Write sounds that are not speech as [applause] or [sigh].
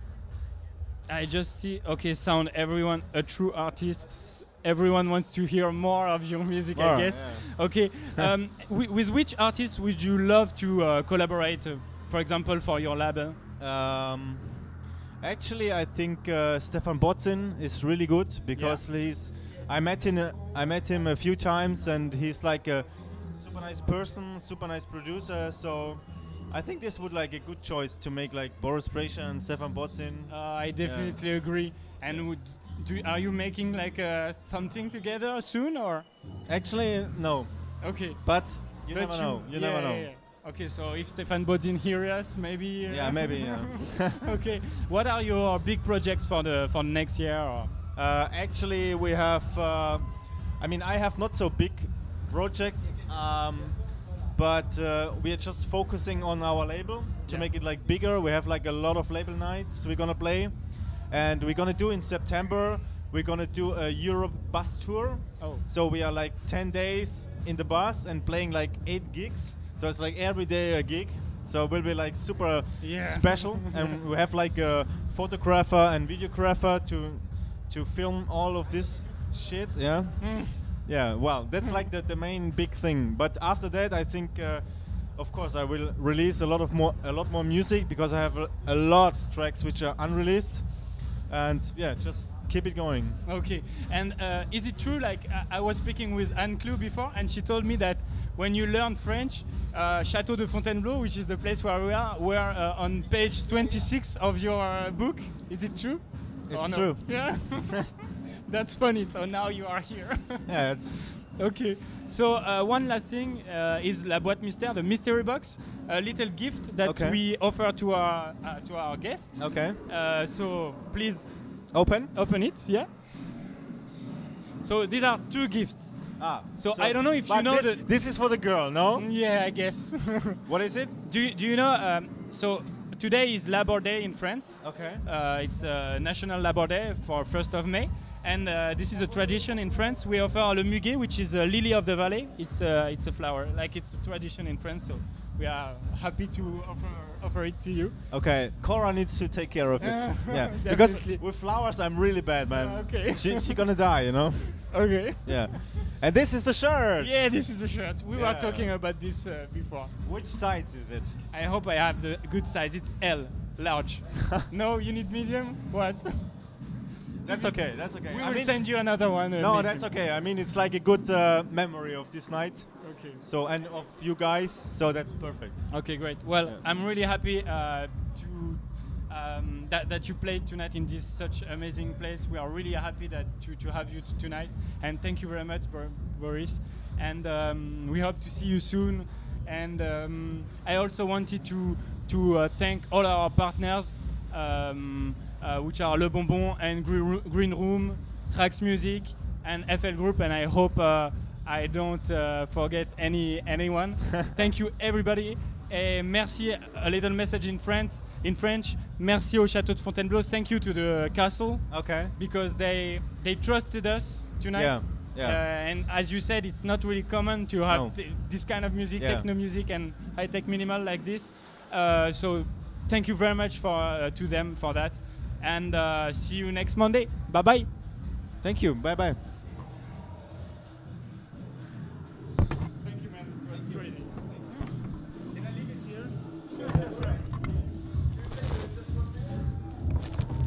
I just see. Okay, sound. Everyone, a true artist. Everyone wants to hear more of your music. I More, guess. Okay. [laughs] Um, wi- with which artists would you love to uh, collaborate? Uh, for example, for your label. um, actually, I think uh, Stephan Bodzin is really good because he's. I met him. uh, I met him a few times, and he's like a super nice person, super nice producer. So. I think this would like a good choice to make like Boris Brejcha and Stephan Bodzin. Uh, I definitely agree. And would, do, are you making like uh, something together soon or? Actually, no, Okay. but you But never know. You yeah, never know. yeah, yeah. Okay, so if Stephan Bodzin hears us, maybe. uh, Yeah, maybe. Yeah. [laughs] okay. What are your big projects for the for next year? Or? Uh, actually, we have. Uh, I mean, I have not so big projects, um, but uh, we are just focusing on our label to Yeah. make it like bigger. We have like a lot of label nights we're gonna play, and we're gonna do in September. We're gonna do a Europe bus tour. Oh. So we are like 10 days in the bus and playing like eight gigs. So it's like every day a gig. So it will be like super Yeah. special. [laughs] and we have like a photographer and videographer to to film all of this shit. Yeah. Yeah. Well, that's like the, the main big thing. But after that, I think uh, of course, I will release a lot of more, a lot more music because I have a, a lot tracks which are unreleased, and yeah, just keep it going. Okay. And uh, is it true? Like I, I was speaking with Ann Clue before, and she told me that when you learn French, uh, Château de Fontainebleau, which is the place where we are, we're uh, on page 26 of your book. Is it true? It's no? true. Yeah. [laughs] That's funny. So now you are here. Yeah, it's [laughs] okay. So uh, one last thing uh, is La Boîte Mystère, the mystery box, a little gift that Okay. we offer to our uh, to our guests. okay. Uh, so please Open. open it. Yeah. So these are two gifts. Ah. So I don't know if you know this, the- this is for the girl, no? Yeah, I guess. [laughs] What is it? do you, do you know? Um, so today is Labor Day in France. Okay. Uh, it's uh, National Labor Day for 1st of May. And uh, this is a tradition in France. We offer le muguet, which is a lily of the valley. It's a, it's a flower, like it's a tradition in France. So we are happy to offer, offer it to you. Okay, Cora needs to take care of it. [laughs] yeah, [laughs] because with flowers I'm really bad, man. Okay. She she gonna die, you know. [laughs] Okay. Yeah. And this is the shirt. Yeah, this is a shirt. We were talking about this uh, before. Which size is it? I hope I have the good size. It's L, large. no, you need medium? What? That's okay. That's okay. We I will mean- send you another one. no, that's okay. I mean, it's like a good uh, memory of this night. Okay. So and of you guys. So that's perfect. Okay, great. Well, Yeah. I'm really happy uh, to um, that, that you played tonight in this such amazing place. We are really happy that to, to have you tonight, and thank you very much, Boris. And um, we hope to see you soon. And um, I also wanted to to uh, thank all our partners, um, uh, which are Le Bonbon and Green Room, Trax Music, and FL Group. And I hope uh, I don't uh, forget any anyone. [laughs] Thank you everybody. Et merci, a little message in French. In French, merci au château de Fontainebleau. Thank you to the castle Okay. because they they trusted us tonight. Yeah. Yeah. Uh, and as you said, it's not really common to have No. this kind of music, Yeah. techno music, and high tech minimal like this. Uh, so thank you very much for uh, to them for that, and uh, see you next Monday. Bye bye. Thank you. Bye bye.